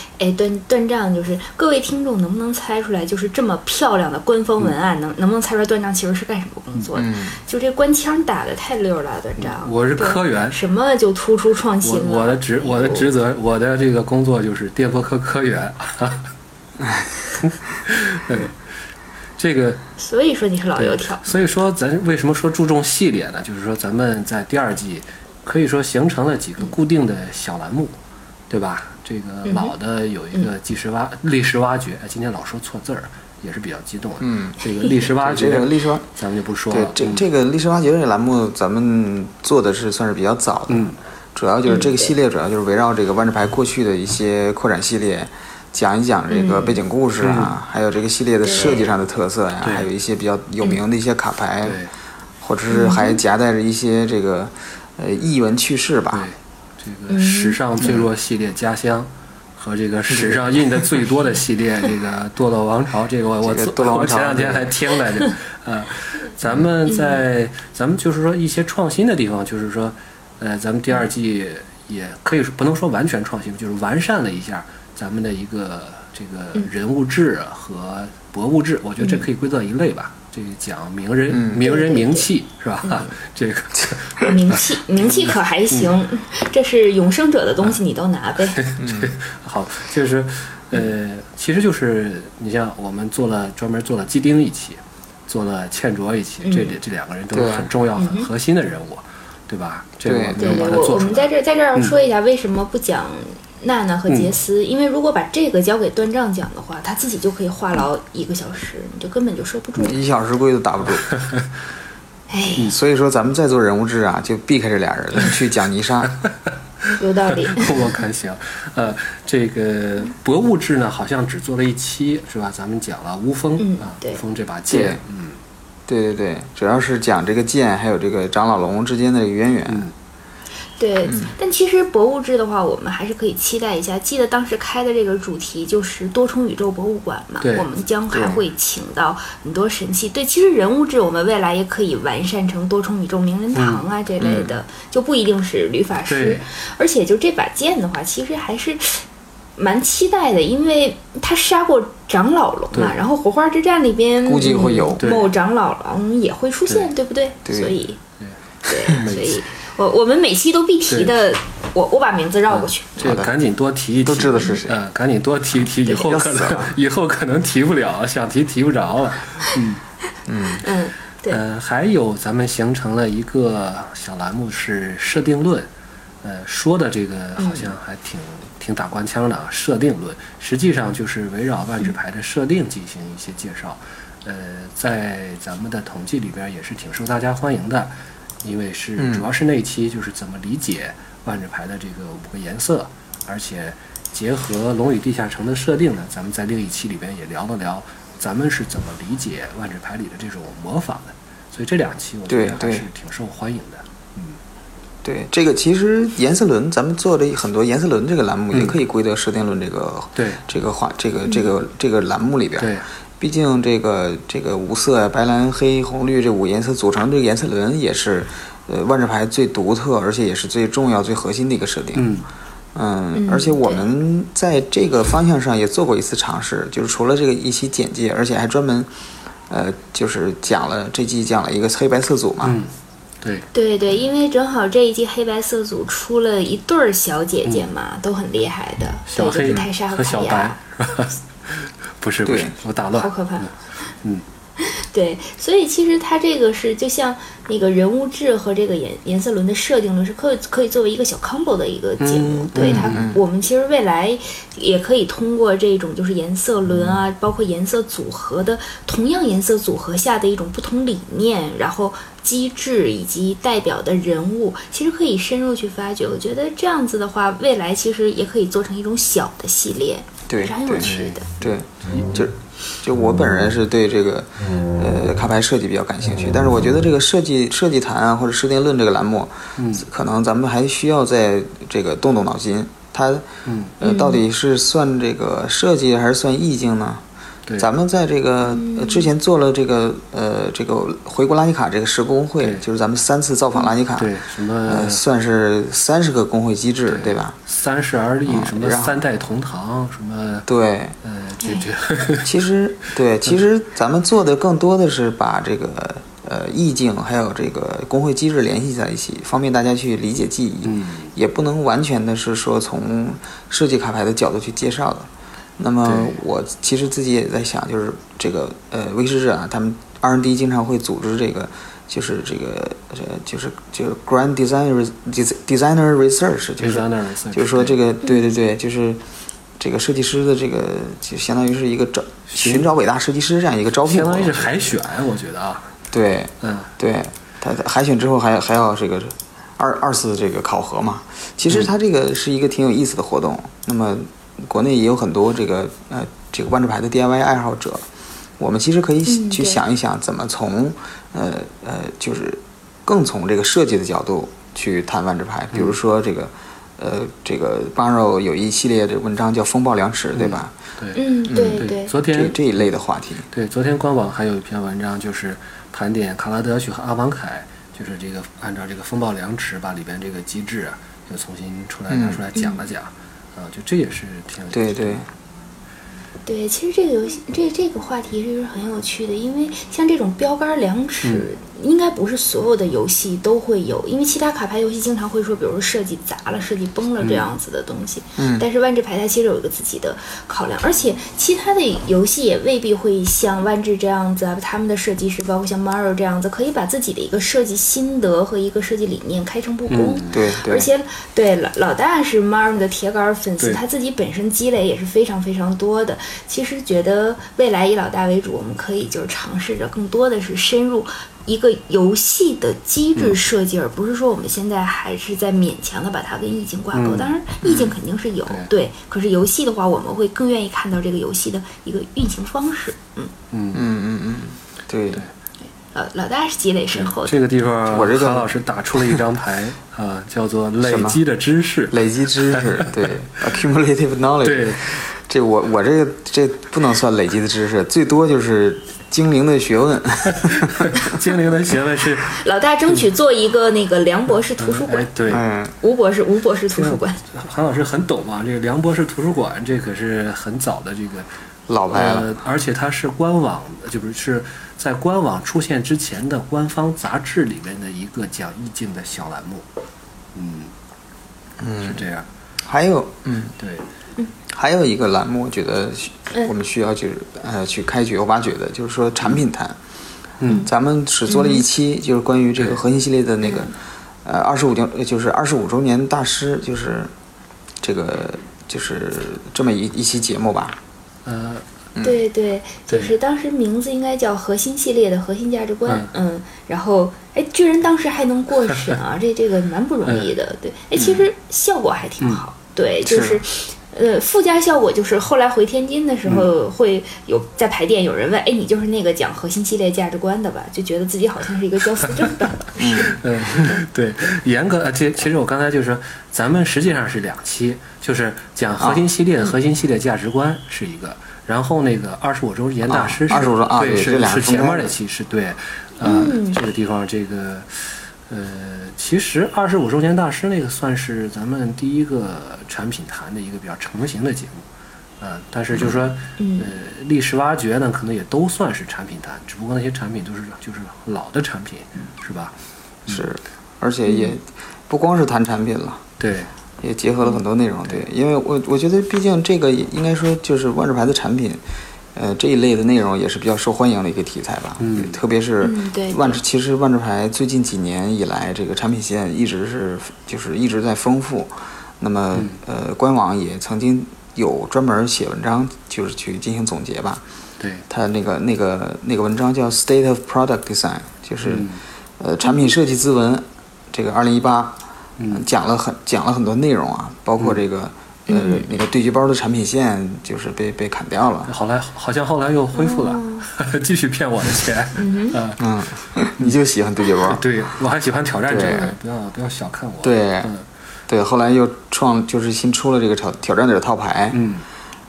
哎，断断账就是各位听众能不能猜出来，就是这么漂亮的官方文嗯案，能能不能猜出来断账其实是干什么工作的？嗯就这官腔打的太溜了，断账。我是科员对，什么就突出创新我了？我的嗯职我的职责我的这个工作就是电波科 科员。对，这个所以说你是老油条。所以说，咱为什么说注重系列呢？就是说，咱们在第二季可以说形成了几个固定的小栏目，对吧？这嗯个老的有一个纪实挖、历史挖掘，哎今天老说错字儿，也是比较激动。嗯，这个历史挖 这掘，个历史挖，咱们就不说对了。这嗯这个历史挖掘这个栏目，咱们做的是算是比较早的。嗯，主要就是这个系列，主要就是围绕这个万智牌过去的一些扩展系列，讲一讲这嗯个背景故事啊，还有这个系列的设计上的特色呀、对还有一些比较有名的一些卡牌，对或者是还夹带着一些这个呃译文趣事吧。嗯对，这个史上最弱系列《家乡》和这个史上印的最多的系列这个《堕落王朝》，这个我我这个自堕落我王朝嗯前两天还听来着，呃，咱们在咱们就是说一些创新的地方，就是说，呃，咱们第二季也可以说不能说完全创新，就是完善了一下咱们的一个这嗯个人物志和博物志，我觉得这可以归到一类吧。这个讲名人、嗯名人名气是吧？ 这个名气名气可还行，嗯 这是永生者的东西，你都拿 呗。好，就是，呃，其实就是你像我们做了专门做了基丁一期，做了倩卓一期，这这两个人都是嗯对嗯很重要、很核心的人物，对吧？这个我对们对能把它我我做出们在来。这儿在这儿说一下为什么不讲娜娜和嗯杰斯，因为如果把这个交给端丈讲的话，他自己就可以话痨一个小时，你就根本就收不住。嗯一小时估计都打不住，哎， 所以说咱们在做人物志啊，就避开这俩人了，去讲泥沙。有道理。我看行，呃，这个博物志呢，好像只做了一期，是吧？咱们讲了乌风、嗯啊，对乌风这把对剑，嗯对对对，主要是讲这个剑还有这个长老龙之间的渊源。嗯，对，但其实博物志的话，我们还是可以期待一下。记得当时开的这个主题就是多重宇宙博物馆嘛，对我们将还对会请到很多神器。对，其实人物志我们未来也可以完善成多重宇宙名人堂啊、这类的，就不一定是吕法师对。而且就这把剑的话，其实还是蛮期待的，因为他杀过长老龙嘛，对然后火花之战里边估计会有嗯对某长老龙也会出现，对不对？对所以。每对，所次以我我们每期都必提的，我我把名字绕过去。这个赶紧多提一提，都知道是谁嗯，赶紧多提一提，以后要可死能了以后可能提不了，想提提不着了。嗯，对，呃，还有咱们形成了一个小栏目是设定论，呃，说的这个好像还挺、挺打官腔的啊。设定论实际上就是围绕万智牌的设定进行一些介绍，呃，在咱们的统计里边也是挺受大家欢迎的，因为是嗯主要是那一期就是怎么理解万智牌的这个五个颜色，而且结合《龙与地下城》的设定呢，咱们在另一期里边也聊了聊。咱们是怎么理解万智牌里的这种魔法的？所以这两期我觉得对还对是挺受欢迎的。对，这个其实颜色轮，咱们做的很多颜色轮这个栏目也嗯可以归到设定论这个、对这个话这个这个这个栏目里边。对，毕竟这个这个无色啊，白蓝黑红绿这五颜色组成这个颜色轮也是，呃，万智牌最独特，而且也是最重要、最核心的一个设定。嗯，嗯，嗯而且我们在这个方向上也做过一次尝试，就是除了这个一期简介，而且还专门，呃，就是讲了这季讲了一个黑白色组嘛，嗯，对，对对，因为正好这一季黑白色组出了一对儿小姐姐嘛，都很厉害的，嗯小对，就是黑泰莎和卡小白 亚，，不是不是对，我打好乱。可怕。嗯， 对，所以其实它这个是就像那个人物志和这个颜颜色轮的设定呢，是可以可以作为一个小 combo 的一个节目。嗯对嗯它，我们其实未来也可以通过这种就是颜色轮啊，包括颜色组合的同样颜色组合下的一种不同理念，然后机制以及代表的人物，其实可以深入去发掘。我觉得这样子的话，未来其实也可以做成一种小的系列，对哎是很有对趣的。对，就就我本人是对这个嗯呃卡牌设计比较感兴趣，但是我觉得这个设计设计谈啊或者设定论这个栏目，嗯可能咱们还需要在这个动动脑筋，它嗯，呃嗯到底是算这个设计还是算意境呢？对，咱们在这个、呃之前做了这个呃这个回顾拉尼卡这个十个工会对，就是咱们三次造访拉尼卡，对什么呃算是三十个工会机制对吧？三十而立，什么嗯然后三代同堂，什么对，呃，这这其实对，嗯其实咱们做的更多的是把这个呃意境还有这个工会机制联系在一起，方便大家去理解记忆。嗯也不能完全的是说从设计卡牌的角度去介绍的。那么对我其实自己也在想，就是这个呃威士忌啊，他们 R&D 经常会组织这个。就是这个，呃，就是就是 grand design re- des- designer research，就是，designer，就是说这个，对对对，就是这个设计师的这个，就相当于是一个招寻找伟大设计师这样一个招聘相活当于是动。海选，我觉得啊，对嗯，对，他他海选之后还还要这个二二次这个考核嘛。其嗯实它这个是一个挺有意思的活动。那么国内也有很多这个呃这个万智牌的 DIY 爱好者，我们其实可以嗯去对想一想怎么从呃呃就是更从这个设计的角度去谈万智牌，比嗯如说这个。呃，这个 Barrow 有一系列的文章叫《风暴量池》，对吧？对嗯，对对对，，昨这天这一类的话题，对，昨天官网还有一篇文章，就是盘点卡拉德许和阿芒凯，就是这个按照这个风暴量池把里边这个机制啊，又重新出来拿出来讲了讲，啊，就这也是挺有嗯对意思的对，对，其实这个游戏这这个话题是很有趣的，因为像这种标杆量尺，嗯应该不是所有的游戏都会有，因为其他卡牌游戏经常会说，比如说设计砸了、设计崩了这样子的东西。嗯但是万智牌它其实有一个自己的考量，而且其他的游戏也未必会像万智这样子啊，他们的设计师，包括像 Mario 这样子，可以把自己的一个设计心得和一个设计理念开诚布公。嗯对对。而且对老老大是 Marvin 的铁杆粉丝，对他自己本身积累也是非常非常多的。其实觉得未来以老大为主，我们可以就是尝试着更多的是深入一个游戏的机嗯制设计，而不是说我们现在还是在勉强的把它跟意境挂钩。嗯当然，意境肯定是有，对对。可是游戏的话，我们会更愿意看到这个游戏的一个运行方式。嗯，嗯，嗯嗯嗯，对，老老大是积累深厚的，这个地方我这个韩老师打出了一张 牌啊，叫做累什么积的知识。累积知 识，对 accumulative knowledge， 对，这我我这个这不能算累积的知识，最多就是精灵的学问。精灵的学 问是，老大争取做一个那个梁博士图书哎馆，，对，嗯，吴博士吴博士图书馆。韩老师很懂啊，这个梁博士图书馆这可是很早的这个老牌了，呃，而且它是官网，就不是在官网出现之前的官方杂志里面的一个讲意境的小栏目。嗯，是嗯，这样。还有嗯，对，还有一个栏目，我觉得需嗯我们需要去呃去开掘挖掘的，就是说产品谈。嗯，咱们只做了一期，就是关于这个对核心系列的那个，呃，二十五周，就是二十五周年大师，就是这个就是这么一一期节目吧。呃，嗯对对，就对是当时名字应该叫核心系列的核心价值观，嗯嗯然后哎，居然当时还能过审 啊，这这个蛮不容易嗯的，对，哎，其实效果还挺好，对，就是是。呃，附加效果就是后来回天津的时候，嗯会有在排店有人问，哎，你就是那个讲核心系列价值观的吧？就觉得自己好像是一个教思政 的，嗯，对，严格呃，其其实我刚才就是说，咱们实际上是两期，就是讲核心系列的核心系列价值观是一个，然后那个二十五周年大师是啊25周啊对，对这是俩是是中前间面那期是对，呃嗯，这个地方这个。呃，其实二十五周年大师那个算是咱们第一个产品谈的一个比较成型的节目，呃，但是就是说，嗯呃，历史挖掘呢，可能也都算是产品谈，只不过那些产品都是就是老的产品，是吧？嗯是，而且也不光是谈产品了。对，也结合了很多内容，对，因为我我觉得，毕竟这个应该说就是万智牌的产品，呃，这一类的内容也是比较受欢迎的一个题材吧。嗯特别是嗯对万智，其实万智牌最近几年以来，这个产品线一直是就是一直在丰富。那么，呃，官网也曾经有专门写文章，就是去进行总结吧。对，它那个那个那个文章叫《State of Product Design》，就是、嗯呃产品设计咨文，这个二零一八，嗯讲了很讲了很多内容啊，包括这个、嗯呃那个对局包的产品线就是被被砍掉 了。好来好像后来又恢复了，哦 继续骗我的钱。嗯、嗯，你就喜欢啊对局 包？对我还喜欢挑战这对个，不要不要小看我。对嗯对，后来又创就是新出了这个挑挑战者套牌，嗯，